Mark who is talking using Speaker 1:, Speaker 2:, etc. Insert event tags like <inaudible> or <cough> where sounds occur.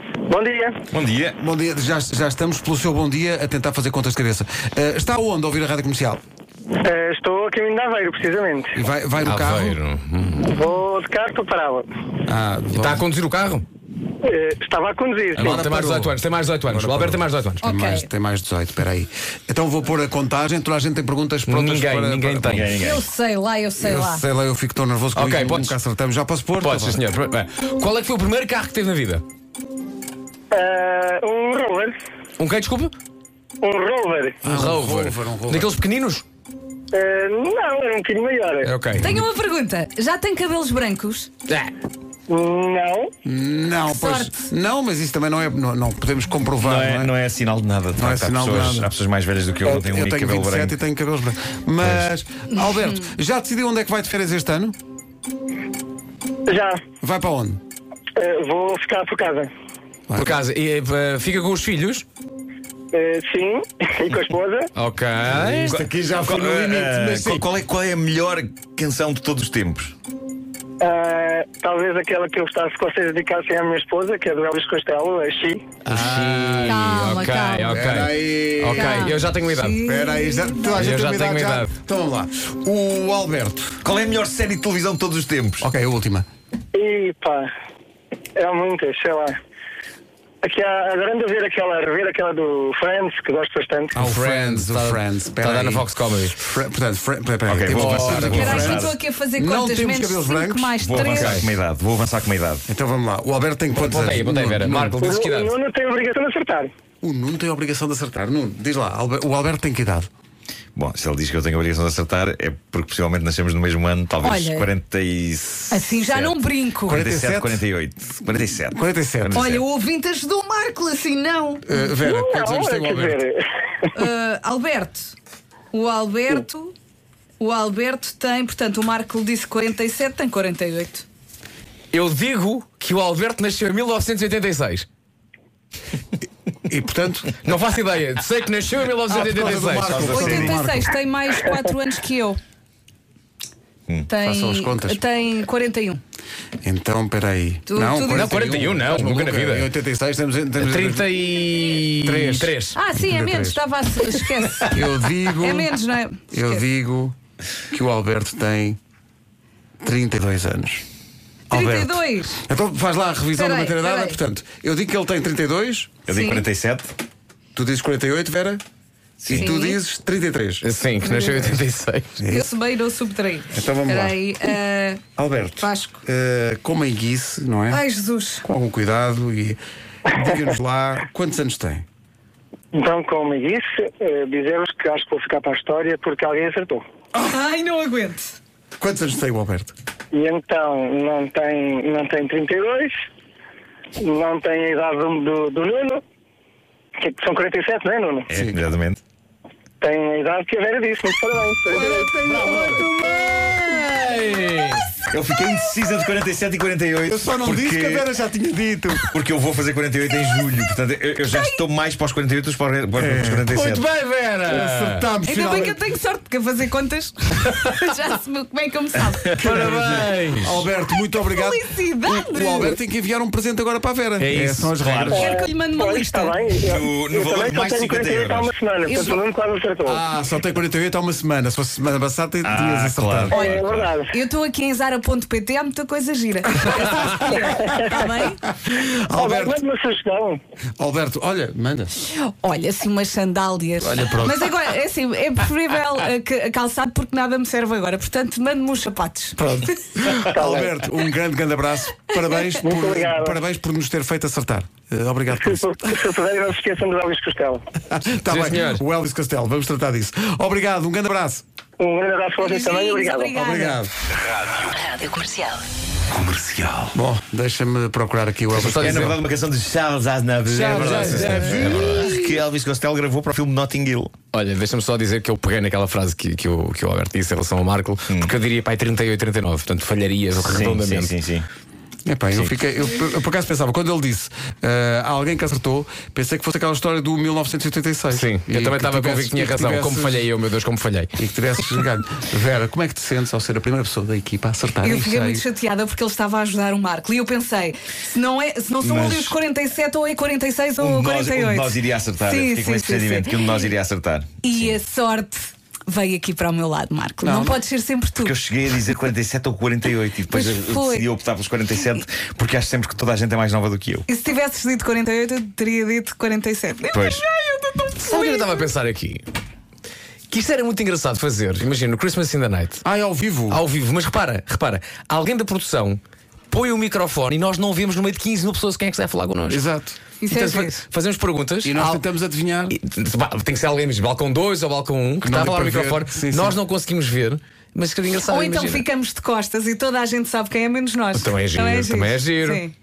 Speaker 1: Bom dia.
Speaker 2: Bom dia.
Speaker 3: Bom dia, já, já estamos pelo seu bom dia a tentar fazer contas de cabeça. Eh, está onde a ouvir a rádio comercial?
Speaker 1: Eh, estou a caminho de Aveiro, precisamente.
Speaker 3: E vai, vai no carro?
Speaker 1: Vou de carro para Pará-la.
Speaker 3: Ah,
Speaker 2: Está a conduzir o carro?
Speaker 1: Eh, estava a conduzir, sim.
Speaker 2: Não, tem mais 18 anos, tem mais 18 anos. O Alberto tem mais 18 anos.
Speaker 3: Tem,
Speaker 4: Ok.
Speaker 3: mais, tem mais 18, espera aí. Então vou pôr a contagem, toda a gente tem perguntas prontas
Speaker 2: Ninguém,
Speaker 3: para,
Speaker 2: ninguém
Speaker 3: para-
Speaker 2: tem.
Speaker 4: Eu sei lá, eu sei
Speaker 3: Eu
Speaker 4: lá.
Speaker 3: sei lá, eu fico tão nervoso que
Speaker 2: Ok,
Speaker 3: eu
Speaker 2: podes.
Speaker 3: nunca acertamos. Já posso pôr?
Speaker 2: Pode,
Speaker 3: Tá bom.
Speaker 2: sim, senhor. Bem, Qual é que foi o primeiro carro que teve na vida?
Speaker 1: Eh, um rover.
Speaker 2: Um quem, desculpa?
Speaker 1: Um rover.
Speaker 2: Um rover.
Speaker 3: rover, Ah, um rover.
Speaker 2: Daqueles pequeninos?
Speaker 1: Eh, não, era um bocadinho maior.
Speaker 2: É, ok.
Speaker 4: Tenho uma pergunta. Já tem cabelos brancos?
Speaker 2: Ah,
Speaker 1: Não.
Speaker 3: Não,
Speaker 4: Que
Speaker 3: pois,
Speaker 4: sorte.
Speaker 3: não, mas isso também não é. Não, não podemos comprovar,
Speaker 5: Não
Speaker 3: não
Speaker 5: é,
Speaker 3: é?
Speaker 5: não é sinal de nada. De
Speaker 3: Não é
Speaker 5: facto, há,
Speaker 3: sinal de
Speaker 5: pessoas,
Speaker 3: nada.
Speaker 5: há pessoas mais velhas do que eu,
Speaker 3: Eu,
Speaker 5: não têm um
Speaker 3: eu
Speaker 5: único
Speaker 3: tenho
Speaker 5: cabelo
Speaker 3: 27
Speaker 5: branco.
Speaker 3: e tenho cabelos brancos. Mas, Alberto, já decidiu onde é que vai de férias este ano?
Speaker 1: Já.
Speaker 3: Vai para onde?
Speaker 1: Eh, vou ficar por casa.
Speaker 2: Por acaso, e, eh, fica com os filhos?
Speaker 1: Eh, sim. <laughs> E com a esposa.
Speaker 2: Ok.
Speaker 3: Isto aqui já foi no
Speaker 5: Eh,
Speaker 3: limite,
Speaker 5: eh,
Speaker 3: mas sim.
Speaker 5: qual- qual, é, qual é a melhor canção de todos os tempos?
Speaker 1: Eh, talvez aquela que eu gostasse que vocês dedicassem à minha esposa, que é do Elvis Costello, a Xi.
Speaker 2: Ah,
Speaker 4: Calma,
Speaker 2: ok,
Speaker 4: calma.
Speaker 2: ok.
Speaker 3: Espera aí.
Speaker 2: Ok,
Speaker 4: Calma.
Speaker 2: eu já tenho uma idade.
Speaker 4: Sim.
Speaker 3: Espera aí, já, toda a
Speaker 2: Eu
Speaker 3: gente
Speaker 2: já
Speaker 3: tem
Speaker 2: tenho
Speaker 3: uma idade. já.
Speaker 2: idade.
Speaker 3: Então vamos lá. O Alberto.
Speaker 5: Qual é a melhor série de televisão de todos os tempos?
Speaker 3: Ok, a última.
Speaker 1: E pá, é muitas, sei lá. Aqui há, adorando ver aquela, rever aquela do Friends, que gosto bastante.
Speaker 3: Ah, o Friends, o
Speaker 2: tá-
Speaker 3: Friends.
Speaker 2: Está a dar na
Speaker 3: aí.
Speaker 2: Fox Comedy.
Speaker 3: Fre- portanto, Fre- espera aí,
Speaker 5: Ok,
Speaker 3: temos
Speaker 5: vou
Speaker 3: que
Speaker 5: passar,
Speaker 3: passar
Speaker 5: vou
Speaker 3: agora.
Speaker 4: Caralho,
Speaker 5: avançar.
Speaker 4: não estou aqui a fazer
Speaker 3: Não
Speaker 4: contas.
Speaker 3: temos
Speaker 4: Menos
Speaker 3: cabelos
Speaker 4: 5
Speaker 3: brancos.
Speaker 4: mais
Speaker 5: Vou avançar
Speaker 4: 3.
Speaker 5: com uma idade. Vou avançar com uma idade.
Speaker 3: Então vamos lá. O Alberto tem quantos
Speaker 2: Bota aí,
Speaker 3: anos?
Speaker 2: bota aí,
Speaker 3: Nuno,
Speaker 2: Vera.
Speaker 3: Nuno.
Speaker 2: Marco,
Speaker 1: O
Speaker 2: dizes que idade?
Speaker 1: Nuno não tem obrigação de acertar.
Speaker 3: O Nuno tem a obrigação de acertar. Nuno, diz lá, Albe- o Alberto tem que idade?
Speaker 5: Bom, se ele diz que eu tenho a obrigação de acertar, é porque possivelmente nascemos no mesmo ano, talvez
Speaker 4: Olha,
Speaker 5: 47.
Speaker 4: Assim já não brinco.
Speaker 5: 47, 48. 47.
Speaker 3: 47.
Speaker 4: Olha, o ouvinte ajudou o Marco, assim não.
Speaker 3: Uh, Vera, quantos
Speaker 1: Não,
Speaker 3: anos tem o
Speaker 1: quer
Speaker 3: Alberto?
Speaker 1: dizer,
Speaker 4: Ah, Alberto. O Alberto. O Alberto tem, portanto, o Marco disse 47, tem 48.
Speaker 2: Eu digo que o Alberto nasceu em 1986.
Speaker 3: E portanto,
Speaker 2: Não faço ideia. Sei que nasceu em
Speaker 3: Ah, por
Speaker 2: 1986.
Speaker 3: causa do Marco.
Speaker 5: Sim,
Speaker 4: 86, tem mais 4 anos que eu.
Speaker 3: Hum. façam as contas.
Speaker 4: Tem, tem 41.
Speaker 3: então peraí.
Speaker 4: Tu- tu dizes-
Speaker 2: Não, 41 não,
Speaker 3: Estás
Speaker 2: nunca na
Speaker 3: maluca?
Speaker 2: vida.
Speaker 3: Em 86 temos.
Speaker 4: É
Speaker 3: temos
Speaker 2: 33.
Speaker 4: Ah, sim, é menos, estava a se- esquece.
Speaker 3: Eu digo.
Speaker 4: <laughs> É menos, não é?
Speaker 3: Eu
Speaker 4: Esquece.
Speaker 3: digo que o Alberto tem 32 anos. Alberto.
Speaker 4: 32.
Speaker 3: Então faz lá a revisão da
Speaker 4: Peraí,
Speaker 3: maternidade.
Speaker 4: peraí.
Speaker 3: Portanto, eu digo que ele tem 32,
Speaker 5: Eu digo
Speaker 4: Sim.
Speaker 5: 47.
Speaker 3: tu dizes 48, Vera, e tu
Speaker 4: Sim.
Speaker 3: dizes 33.
Speaker 2: Sim, que nasceu em 86.
Speaker 4: Eu subei, não subtraí.
Speaker 3: É Então vamos lá.
Speaker 4: Peraí, ah,
Speaker 3: Alberto,
Speaker 4: Vasco.
Speaker 3: eh, com meiguice, não é?
Speaker 4: Ai, Jesus.
Speaker 3: Com algum cuidado e diga-nos lá quantos anos tem.
Speaker 1: Então, como isso, eh, dizer-vos que acho que vou ficar para a história porque alguém acertou.
Speaker 4: Ai, não aguento.
Speaker 3: Quantos anos tem o Alberto?
Speaker 1: E então, não tem, não tem 32, não tem a idade do, do, do Nuno, que são 47, não é, Nuno?
Speaker 5: É, exatamente.
Speaker 1: Tem a idade que a Vera disse, muito parabéns. 48.
Speaker 5: Eu fiquei indecisa de 47 e 48. porque...
Speaker 3: já tinha dito.
Speaker 5: Porque eu vou fazer 48 em julho, portanto eu, eu já estou mais para os 48 do que para os para os 47.
Speaker 2: Muito bem, Vera!
Speaker 3: Acertámos,
Speaker 4: Ah. Ainda bem que eu
Speaker 3: finalmente.
Speaker 4: tenho sorte, porque a fazer contas <laughs> já se me- como é que eu me salvo.
Speaker 2: Parabéns!
Speaker 3: Alberto, muito obrigado.
Speaker 4: felicidade!
Speaker 3: O, o Alberto tem que enviar um presente agora para a Vera.
Speaker 2: É isso,
Speaker 3: são as
Speaker 5: claro.
Speaker 3: regras.
Speaker 4: Quero que eu lhe mande uma
Speaker 1: Pois,
Speaker 4: lista.
Speaker 1: está bem. Eu,
Speaker 5: No- no
Speaker 1: eu
Speaker 5: valor
Speaker 1: também
Speaker 5: de
Speaker 1: só
Speaker 5: mais
Speaker 1: tenho
Speaker 5: 50
Speaker 1: 48 há uma
Speaker 5: euros.
Speaker 1: semana, portanto o Nuno quase acertou.
Speaker 3: Ah, só tem 48 há uma semana. Se fosse semana passada, tinhas
Speaker 5: Ah,
Speaker 3: acertado.
Speaker 5: claro.
Speaker 1: Olha, é verdade.
Speaker 4: Eu estou aqui em zara.pt, há muita
Speaker 1: <laughs>
Speaker 4: coisa gira. É só escolher. Está Tá bem?
Speaker 1: Alberto,
Speaker 3: Alberto,
Speaker 1: manda uma sugestão.
Speaker 3: Alberto, olha, manda.
Speaker 4: Olha, assim, umas sandálias.
Speaker 3: Olha, pronto.
Speaker 4: Mas agora, é assim, é preferível a, ca- a calçado porque nada me serve agora. Portanto, mande-me os sapatos. <laughs>
Speaker 3: Pronto. Alberto, um grande, grande abraço. Parabéns por,
Speaker 1: Muito obrigado.
Speaker 3: parabéns por nos ter feito acertar. Eh, Obrigado por
Speaker 1: Se, <laughs>
Speaker 3: isso.
Speaker 1: se puderem, não se esqueçam do Elvis Costello.
Speaker 3: Está
Speaker 2: Sim,
Speaker 3: bem,
Speaker 2: senhor.
Speaker 3: o Elvis Castelo, vamos tratar disso. Obrigado, um grande abraço.
Speaker 1: Um grande abraço para vocês também e obrigado.
Speaker 4: Obrigada.
Speaker 3: Obrigado.
Speaker 6: Rádio Comercial.
Speaker 5: Comercial.
Speaker 3: Bom, deixa-me procurar aqui o Elvis
Speaker 2: só
Speaker 5: É na
Speaker 3: Costello.
Speaker 5: verdade uma canção de Charles Aznavour. É verdade, sim, senhor. É verdade. Que Elvis Costello gravou para o filme Notting Hill.
Speaker 2: Olha, deixa-me só dizer que eu peguei naquela frase que, que, o, é que o Alberto disse em relação ao Marco, porque eu diria pai 38, 39, portanto falharias redondamente.
Speaker 5: sim.
Speaker 3: Epá, eu, fiquei, eu, eu por acaso pensava, quando ele disse ah, há alguém que acertou, pensei que fosse aquela história do 1986.
Speaker 2: Sim,
Speaker 3: E
Speaker 2: eu
Speaker 3: que
Speaker 2: também estava
Speaker 3: tivesses-
Speaker 2: convicto que tinha
Speaker 3: e que
Speaker 2: razão. Como
Speaker 3: tivesses-
Speaker 2: falhei eu, meu Deus, como falhei.
Speaker 3: E que tivesses ganho. Vera, como é que te sentes ao ser a primeira pessoa da equipa a acertar?
Speaker 4: Eu
Speaker 3: em
Speaker 4: fiquei muito
Speaker 3: seis?
Speaker 4: chateada porque ele estava a ajudar o Marco. E eu pensei, se não, é, se não são
Speaker 5: Mas-
Speaker 4: ali os 47, ou é 46 ou
Speaker 5: Um de nós, um
Speaker 4: 48.
Speaker 5: de nós iria acertar. Eu
Speaker 4: Sim,
Speaker 5: Fiquei com
Speaker 4: sim,
Speaker 5: esse
Speaker 4: sim, sim.
Speaker 5: sentimento que um de nós iria acertar.
Speaker 4: E
Speaker 5: Sim.
Speaker 4: a sorte veio aqui para o meu lado, Marco.
Speaker 3: Não,
Speaker 4: Não,
Speaker 3: não.
Speaker 4: podes ser sempre tu.
Speaker 5: Porque eu cheguei a dizer 47 ou 48 e depois
Speaker 4: Pois
Speaker 5: eu eu
Speaker 4: foi.
Speaker 5: decidi optar pelos 47 porque acho sempre que toda a gente é mais nova do que eu.
Speaker 4: E se tivesses dito 48, eu teria dito 47.
Speaker 5: Pois.
Speaker 2: Sabe o
Speaker 4: então-
Speaker 2: que eu estava a pensar aqui? Que isto era muito engraçado fazer. Imagina, o Christmas in the Night,
Speaker 3: Ah, é ao vivo.
Speaker 2: ao vivo. Mas repara, repara, alguém da produção põe o microfone e nós não vemos no meio de 15 mil pessoas quem é que vai falar connosco.
Speaker 3: Exato.
Speaker 4: Isso é
Speaker 2: Então,
Speaker 4: giro.
Speaker 2: fa- fazemos perguntas.
Speaker 3: E nós
Speaker 2: Al-
Speaker 3: tentamos adivinhar.
Speaker 2: E- bah, Tem que ser alguém, mas balcão 2 ou balcão 1, um, que
Speaker 3: Não
Speaker 2: está a
Speaker 3: deu
Speaker 2: falar no
Speaker 3: para ver.
Speaker 2: microfone.
Speaker 3: Sim, sim.
Speaker 2: nós não conseguimos ver, mas que é engraçado.
Speaker 4: Ou então
Speaker 2: imagina.
Speaker 4: ficamos de costas e toda a gente sabe quem é, menos nós.
Speaker 5: Então
Speaker 2: Também é
Speaker 5: Hum.
Speaker 2: giro, também é giro.
Speaker 4: Sim.